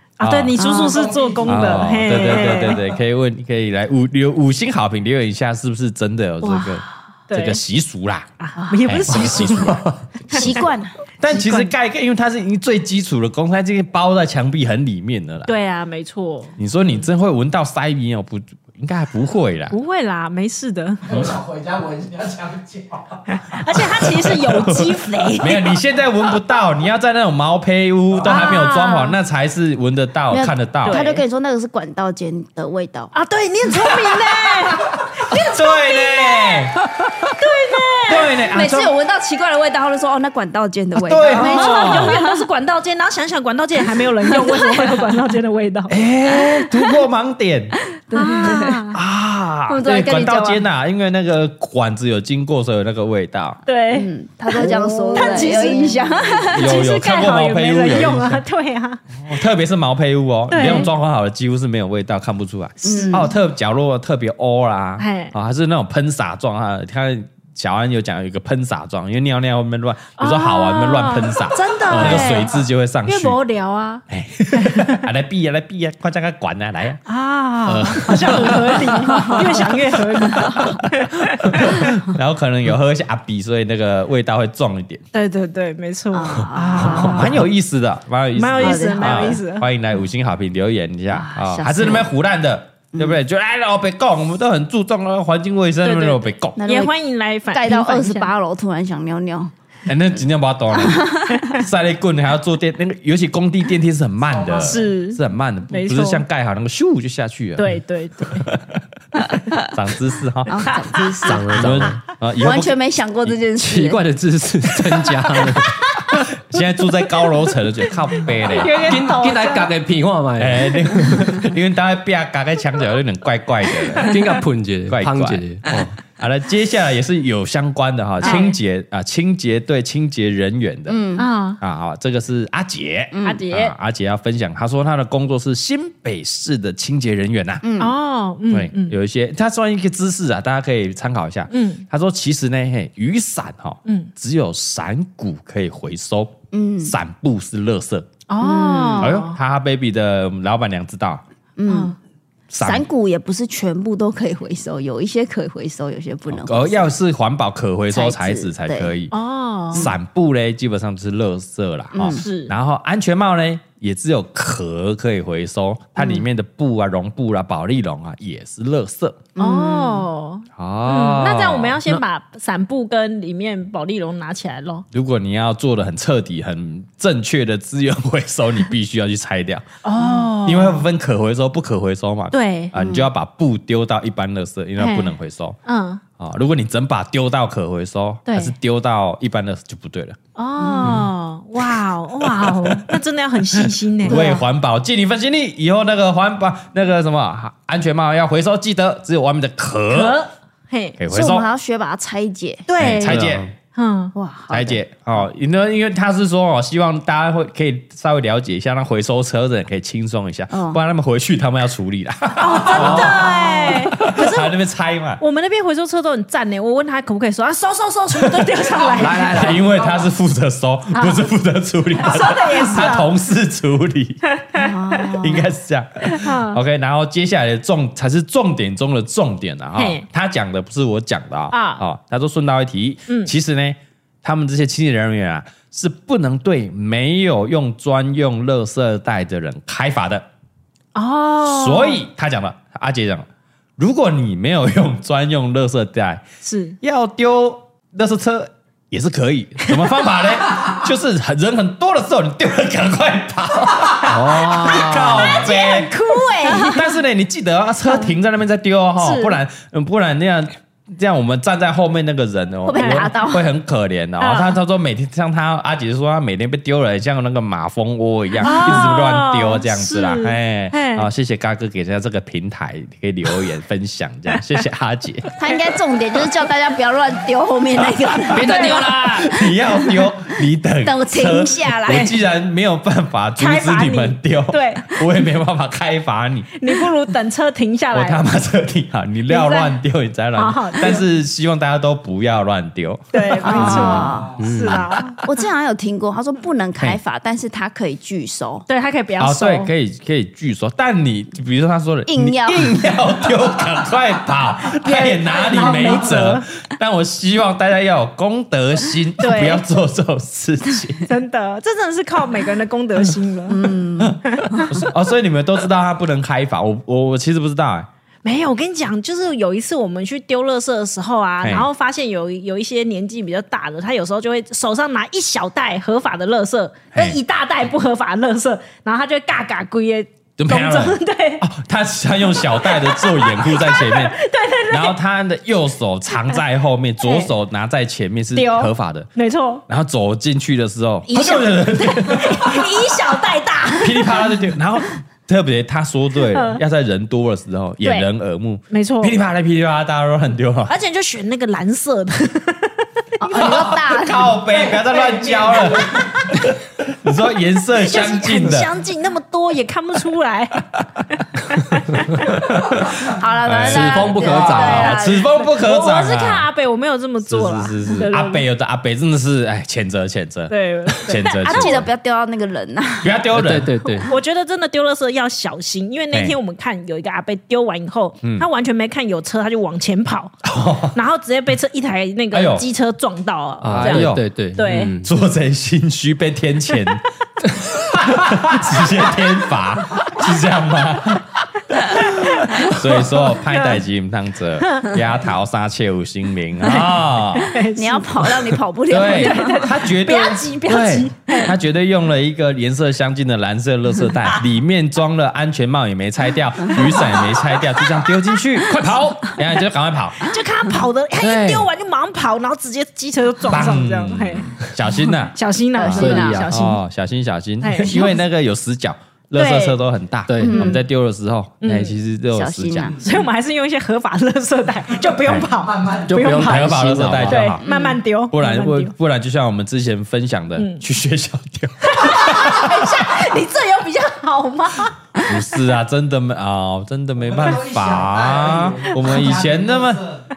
啊，对你叔叔是做工的，哦嘿，对对对对对，可以问，可以来五留五星好评留言一下，是不是真的有这个对这个习俗啦？啊，也不是哎 习习俗俗，习惯了，但其实盖一个，因为它是已经最基础的公司，它这个包在墙壁很里面的啦。对啊，没错，你说你真会闻到塞米哦？不，应该还不会啦。不会啦，没事的。我想回家闻人家墙角，而且它其实是有机肥没有，你现在闻不到，你要在那种毛坯屋都还没有装啊潢，那才是闻得到没、有哦看得到。他就跟你说那个是管道间的味道。 啊，对你很聪明嘞，对呢，对呢，对呢， 啊每次有闻到奇怪的味道，他就说哦，那管道间的味道。对没哦错，永远都是管道间。然后想想管道间还没有人用，为什么会有管道间的味 道？嗯哎，突破盲点啊啊我！们都在对，跟管你讲道间呐，因为那个管子有经过，所以有那个味道。对，嗯，他都这样说，但对其实有印 象。有其有实看盖过好毛也没坯屋有人印用啊，象，对啊，特别是毛坯屋哦，对你用装潢好的几乎是没有味道，看不出来。嗯哦，特角落特别欧啦嘿，啊，还是那种喷洒状啊，它小安有讲有一个喷洒状，因为尿尿会面乱，有时候好玩会哦乱喷洒，哦真的那个欸水渍就会上因去为。无聊啊啊，来避啊，来避啊，快叫他管啊，来啊！ 啊，好像很合理， 越想越合理。然后可能有喝一些阿比，所以那个味道会重一点，对对对，没错哦啊，蛮有意思的，蛮有意思的，蛮有意思啊蛮有意思的欢迎来五星好评留言一下啊啊，吓还是死那哦我边胡乱的，对不对？就哎，老北贡，我们都很注重那个环境卫生，嗯对那对边北贡，那如也果欢迎来反盖到批判二一下十八楼，突然想尿尿， 哎，那尽量不要动了， 塞了棍还要坐电，那个尤其工地电梯是很慢的，哦是是很慢的，不没不错是像盖好那个咻就下去了，，对哦对对，长知识哈。然后长知识，长了我长们了，啊，以后完不全没想过这件事。奇怪的知识增加了，现在住在高楼层的，就靠背嘞。 有点跟抖跟来讲个屁话嘛，哎， 那个因为大家啪嘎在墙角有点怪怪 的。跟个喷姐、怪怪胖姐，哦，好了，接下来也是有相关的哈，清洁啊，清洁对清洁人员的，嗯啊，啊，好，这个是阿杰，嗯阿杰啊，阿杰要分享，他说他的工作是新北市的清洁人员呐，啊哦，嗯对，有一些他算一个知识啊，大家可以参考一下，嗯他说其实呢，嘿，雨伞哈，嗯只有伞骨可以回收，嗯，伞布是垃圾，哦，哎呦，哈哈 baby 的老板娘知道，嗯，散骨也不是全部都可以回收，有一些可以回收，有些不能哦，回收。要是环保可回收材材质质才可以。哦，嗯伞布嘞，基本上就是垃圾啦，哈、是然后安全帽呢，也只有壳可以回收，它嗯里面的布啊、绒布啊、保丽龙啊，也是垃圾。哦，哦、那这样我们要先把伞布跟里面保丽龙拿起来喽。如果你要做的很彻底、很正确的资源回收，你必须要去拆掉，哦，因为会分可回收、不可回收嘛。对啊、你就要把布丢到一般垃圾，因为它不能回收嗯，啊、如果你整把丢到可回收，对还是丢到一般垃圾就不对了。哦，嗯哇哦哇 哦，那真的要很细心呢。为环保尽你份心力，以后那个环保那个什么安全帽要回收，记得只有外面的壳可嘿可，以回所以我收们还。要学把它拆解。哎对，拆对啊解，嗯，哇，好拆解哦，因为因为他是说哦，希望大家会可以稍微了解一下，让回收车的人可以轻松一下，哦不然他们回去他们要处理啦，哦对。 还在那边拆嘛。我们那边回收车都很赞呢，我问他可不可以收，他收收收，全部都丢上来。来来来， 因为他是负责收，不是负责处理，他说的也啊是啊哦他同事处理，应该是这 样。OK，然后接下来的重才是重点中的重点了哈嘿。他讲的不是我讲的啊，啊嗯哦，他说顺道一提，其实呢，他们这些清洁人员啊，是不能对没有用专用垃圾袋的人开罚的。哦，所以他讲了，阿杰讲了，如果你没有用专用垃圾袋，是要丢垃圾车也是可以，什么方 法呢？就是很人很多的时候，你丢了赶快跑， 靠背。哭哎，但是呢，你记得啊，车停在那边再丢哦，哈是不然嗯不然那样。这样我们站在后面那个人哦，会被打到会会很可怜的、哦。嗯他他说每天像他阿姐说，他每天被丢了，像那个马蜂窝一样，哦一直乱丢这样子啦。是哎，嘿好、谢谢嘎哥给大家这个平台，可以留言分享这样，谢谢阿姐。他应该重点就是叫大家不要乱丢后面那个，别再丢啦！ 你要丢，你等等我停下来车我既然没有办法阻开止罚你们丢，你对，我也没办法开罚你。 你不如等车停下我他来。妈车停好，你不要乱丢，你再乱好好丢。但是希望大家都不要乱丢。对，没 错，啊嗯是啊，我之前好像有听过，他说不能开罚，但是他可以拒收。对他可以不要哦，收，对，可以可以拒收，但你比如说他说的，硬要你硬要丢，赶快跑，他也拿你没辙。但我希望大家要有公德心，对不要做这种事情。 真的，这真的是靠每个人的公德心嗯了。哦，所以你们都知道他不能开罚，我我我其实不知道哎、没有，我跟你讲，就是有一次我们去丢垃圾的时候啊，嘿然后发现有有一些年纪比较大的，他有时候就会手上拿一小袋合法的垃圾，跟一大袋不合法的垃圾，然后他就会嘎嘎归耶，就没了中 对哦，他他用小袋的做掩护在前面，对对对，然后他的右手藏在后面，左手拿在前面是丢合法的，没错， 然后走进去的时候，一他就以小带大，噼里啪啦就丢，然后特别他说对了，要在人多的时候掩对人耳目，没错噼里啪啦噼里啪啦，大家都乱丢了。而且就选那个蓝色的，哦，你说大的靠背，不要再乱交了。你说颜色就是 相近很的， 啊相近，那么多也看不出来，好了，反正大家此风不可长对啊，啦此风不可我长啊！我是看阿北，我没有这么做啦。是是是对是，阿北有的阿北真的是，哎，谴责谴责，对，谴责，啊，谴责记得不要丢到那个人呐、不要丢对人，对对，我觉得真的丢垃圾要小心，因为那嘿嗯天我们看有一个阿贝丢完以后，他完全没看有车，他就往前 跑，然后直接被车一台那哎呦个机车撞到啊，啊这哎样呦对对对 嗯做贼心虚被天谴， 直接天罚，是这样吗？ 所以说拍歹金当者，压桃杀切无心明 啊！你要跑让你跑不了。对，他绝对不要急不要急对他绝对用了一个颜色相近的蓝色垃圾 袋，里面装了安全帽也没拆掉，雨伞也没拆掉，就这样丢进去，快跑！然后就赶快跑，就看他跑的，他对一丢完就马上跑，然后直接机车就撞上，这样，嘿，小心呐！小心呐，小小心心啊呐，小心。哎哦，小心小心 哎，因为那个有死角，垃对圾车都很大。嗯对我们在丢的时候，哎，其实都有小死心角啊。！所以我们还是用一些合法垃圾袋，就不用跑，慢慢就不用不用担跑心有把垃圾袋好不好就对哎好，慢慢丢，不然慢不慢丢不然，就像我们之前分享的，去学校丢。 你这有比较好吗？不是啊，真的没啊、真的没办法、啊我我们们以一小袋而已前那 么